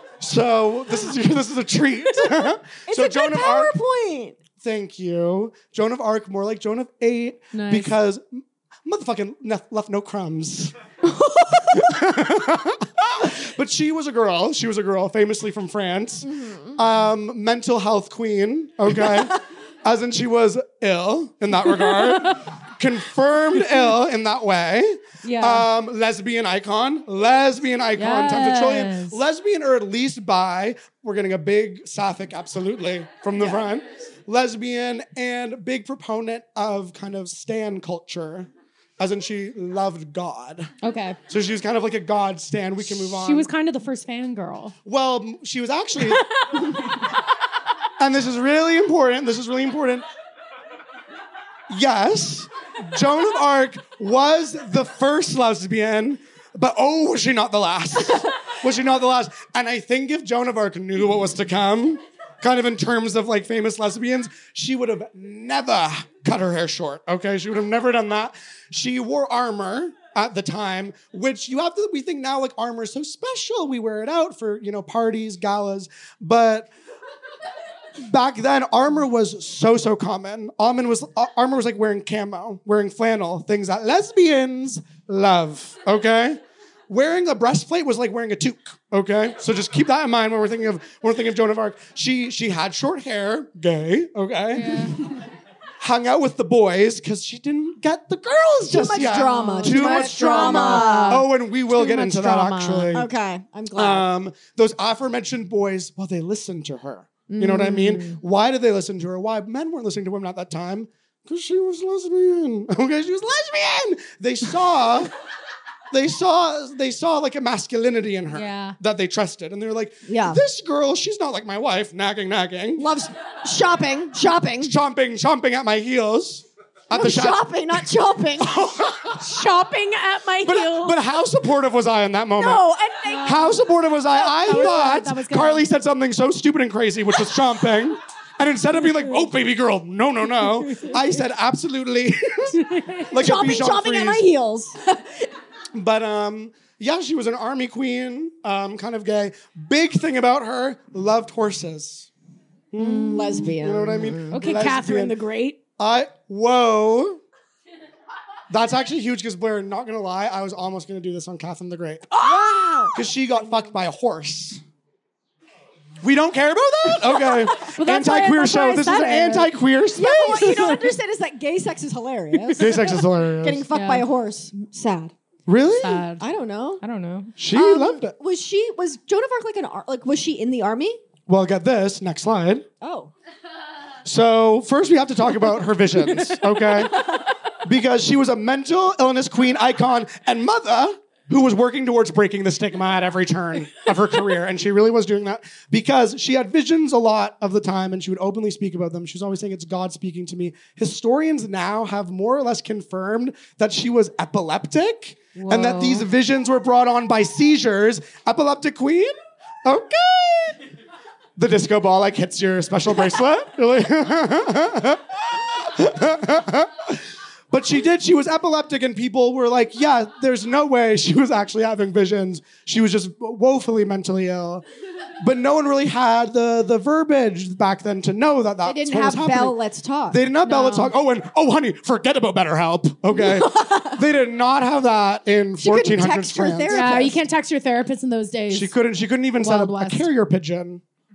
so this is this is a treat. It's so a Joan good of Arc. PowerPoint. Thank you. Joan of Arc, more like Joan of Eight, Nice. because motherfucking left, left no crumbs. but she was a girl. She Mm-hmm. was a girl, famously from France. Um, mental health queen. Okay. as in she was ill in that regard. Confirmed ill in that way. Yeah. Um, lesbian icon, lesbian icon, times a trillion. Yes. Lesbian or at least bi. We're getting a big sapphic, absolutely, from the front. Lesbian and big proponent of kind of stan culture, as in she loved God. Okay. So she was kind of like a God stan. We can move on. She was kind of the first fangirl. Well, m- she was actually. and this is really important. This is really important. Yes, Joan of Arc was the first lesbian, but oh, was she not the last? was she not the last? And I think if Joan of Arc knew what was to come, kind of in terms of like famous lesbians, she would have never cut her hair short, okay? She would have never done that. She wore armor at the time, which you have to, we think now like armor is so special. We wear it out for, you know, parties, galas, but back then armor was so so common Almond was uh, armor was like wearing camo wearing flannel things that lesbians love okay wearing a breastplate was like wearing a toque okay so just keep that in mind when we're thinking of when we're thinking of joan of arc she she had short hair gay okay hung out with the boys because she didn't get the girls Too just much yet. drama, too much drama. oh and we will Too get much into drama. that actually Okay, I'm glad. um, those aforementioned boys, well, they listened to her. You know what I Mm. mean? Why did they listen to her? Why men weren't listening to women at that time? Because she was lesbian. Okay, she was lesbian. They saw, they saw, they saw like a masculinity in her Yeah. that they trusted, and they were like, Yeah. this girl, she's not like my wife, nagging, nagging, loves shopping, shopping, chomping, chomping at my heels." At No, the shop. shopping, not chopping. shopping at my But, heels. but how supportive was I in that moment? No, and they- Uh, how supportive was I? I that was thought good, that was good. Carly said something so stupid and crazy, which was chomping. And instead of being like, "Oh, baby girl, no, no, no," I said, "Ah, "Absolutely." like chopping, a Bichon chopping at my Frise. heels. But um, yeah, she was an army queen, um, kind of gay. Big thing about her, loved horses. Lesbian. You know what I mean? Okay, Lesbian. Catherine the Great. I whoa. That's actually huge because Blair, not gonna lie, I was almost gonna do this on Catherine the Great. Wow. Because she got fucked by a horse. We don't care about that? Okay. Well, that's why- anti queer that's why show. I This is said an it. anti queer space. Yeah, but what you don't understand is that gay sex is hilarious. Gay sex is hilarious. Getting fucked by a horse, sad. Really? I don't know. I don't know. She loved it. Was she? Was Joan of Arc like an ar- like? Was she in the army? Well, get this. Next slide. Oh, So first we have to talk about her visions, okay? because she was a mental illness queen icon and mother who was working towards breaking the stigma at every turn of her career. And she really was doing that because she had visions a lot of the time and she would openly speak about them. She was always saying, It's God speaking to me. Historians now have more or less confirmed that she was epileptic and that these visions were brought on by seizures. Epileptic queen? Okay. The disco ball like hits your special bracelet. You're like, But she did. She was epileptic, and people were like, "Yeah, there's no way she was actually having visions. She was just woefully mentally ill." But no one really had the the verbiage back then to know that that's they didn't what have was happening. Bell. Let's talk. They did not Bella talk. Oh, and oh, honey, forget about BetterHelp. Okay, they did not have that in She couldn't 1400s text France. Yeah, you can't text your therapist in those days. She couldn't. She couldn't even set up a carrier pigeon